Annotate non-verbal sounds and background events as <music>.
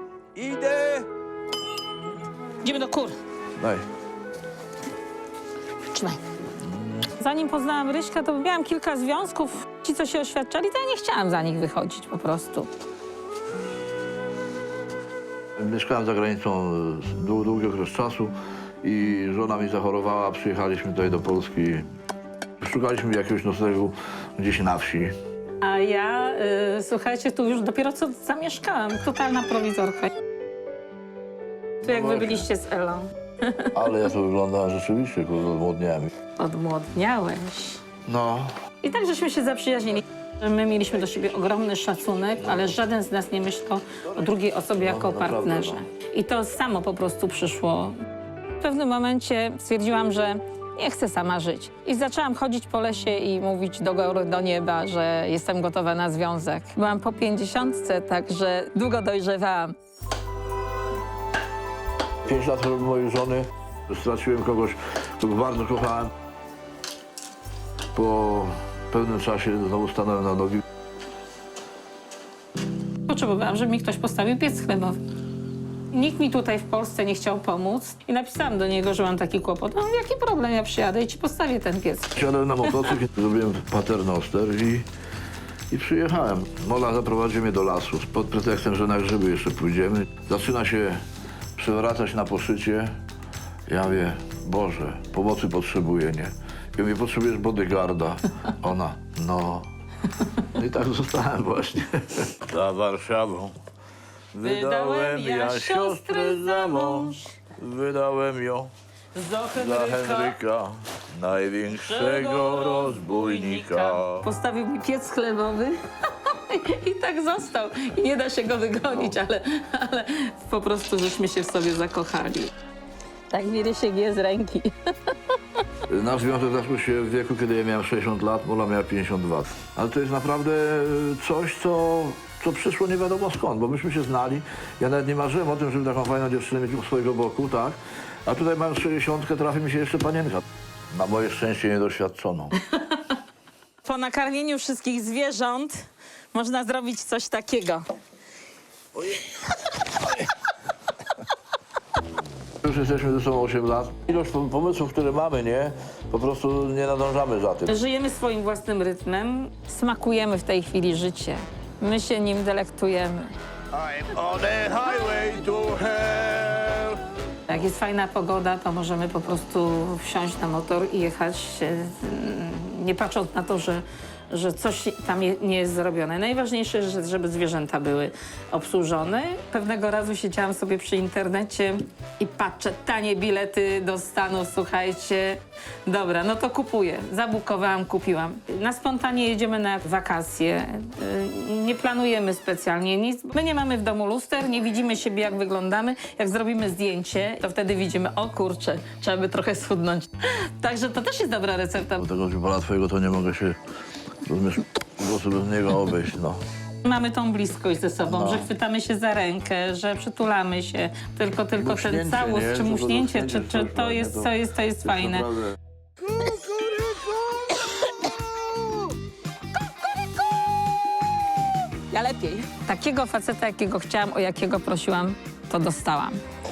Idę! Idziemy do kur. Daj. Trzymaj. Zanim poznałam Ryśka, to miałam kilka związków. Ci, co się oświadczali, to ja nie chciałam za nich wychodzić po prostu. Mieszkałem za granicą dłu- długi okres czasu i żona mi zachorowała. Przyjechaliśmy tutaj do Polski. Szukaliśmy jakiegoś noclegu gdzieś na wsi. A ja, y, słuchajcie, tu już dopiero co zamieszkałam. Totalna prowizorka. Tu jak wy Właśnie. byliście z Elą. <laughs> Ale ja to wyglądałem rzeczywiście, kurde, odmłodniałem. Odmłodniałeś. No, I tak żeśmy się zaprzyjaźnili. My mieliśmy do siebie ogromny szacunek, ale żaden z nas nie myślał o drugiej osobie jako o naprawdę, partnerze. I to samo po prostu przyszło. W pewnym momencie stwierdziłam, że nie chcę sama żyć. I zaczęłam chodzić po lesie i mówić do góry, do nieba, że jestem gotowa na związek. Byłam po pięćdziesiątce, także długo dojrzewałam. pięć lat choroby mojej żony. Straciłem kogoś, kogo bardzo kochałem. Po pewnym czasie znowu stanąłem na nogi. Potrzebowałam, żeby mi ktoś postawił piec chlebowy. Nikt mi tutaj w Polsce nie chciał pomóc i napisałam do niego, że mam taki kłopot. No jaki problem, ja przyjadę i ci postawię ten piec. Siadłem na motocykl, zrobiłem paternoster i, i przyjechałem. Mola zaprowadził mnie do lasu pod pretekstem, że na grzyby jeszcze pójdziemy. Zaczyna się przewracać na poszycie. Ja mówię, Boże, pomocy potrzebuję, nie? Ja mówię, potrzebujesz bodyguarda. Ona, no. No i tak zostałem właśnie. Za Warszawą Wydałem ja siostrę za mąż. Wydałem ją Za dla Henryka, największego rozbójnika. Postawił mi piec chlebowy <laughs> i tak został. I nie da się go wygonić, ale, ale po prostu żeśmy się w sobie zakochali. Tak mi Rysiek je z ręki. <laughs> Nasz związek zaczął się w wieku, kiedy ja miałem 60 lat, Mola miała 52. Ale to jest naprawdę coś, co, co przyszło nie wiadomo skąd, bo myśmy się znali. Ja nawet nie marzyłem o tym, żeby taką fajną dziewczynę mieć u swojego boku, tak? A tutaj mam 60, trafi mi się jeszcze panienka. Na moje szczęście niedoświadczoną. Po nakarmieniu wszystkich zwierząt można zrobić coś takiego. Już jesteśmy ze sobą 8 lat. Ilość pom- pomysłów, które mamy, nie? Po prostu nie nadążamy za tym. Żyjemy swoim własnym rytmem, smakujemy w tej chwili życie. My się nim delektujemy. I'm on the highway to hell. Jak jest fajna pogoda, to możemy po prostu wsiąść na motor i jechać, mm, nie patrząc na to, że, że coś tam nie jest zrobione. Najważniejsze, że, żeby zwierzęta były obsłużone. Pewnego razu siedziałam sobie przy internecie i patrzę, tanie bilety do Stanów, słuchajcie. Dobra, no to kupuję. Zabukowałam, kupiłam. Na spontanie jedziemy na wakacje. Y, Nie planujemy specjalnie nic. My nie mamy w domu luster, nie widzimy siebie, jak wyglądamy. Jak zrobimy zdjęcie, to wtedy widzimy, o kurczę, trzeba by trochę schudnąć. Także to też jest dobra recepta. Do tego dziubala twojego to nie mogę się, rozumiesz, po prostu bez niego obejść, no. Mamy tą bliskość ze sobą, No. że chwytamy się za rękę, że przytulamy się. Tylko, tylko ten Muśnięcie, całus, nie? czy To muśnięcie, czy, muśnięcie czy to jest, to- to jest, to jest fajne. naprawdę- Ja lepiej. Takiego faceta, jakiego chciałam, o jakiego prosiłam, to dostałam.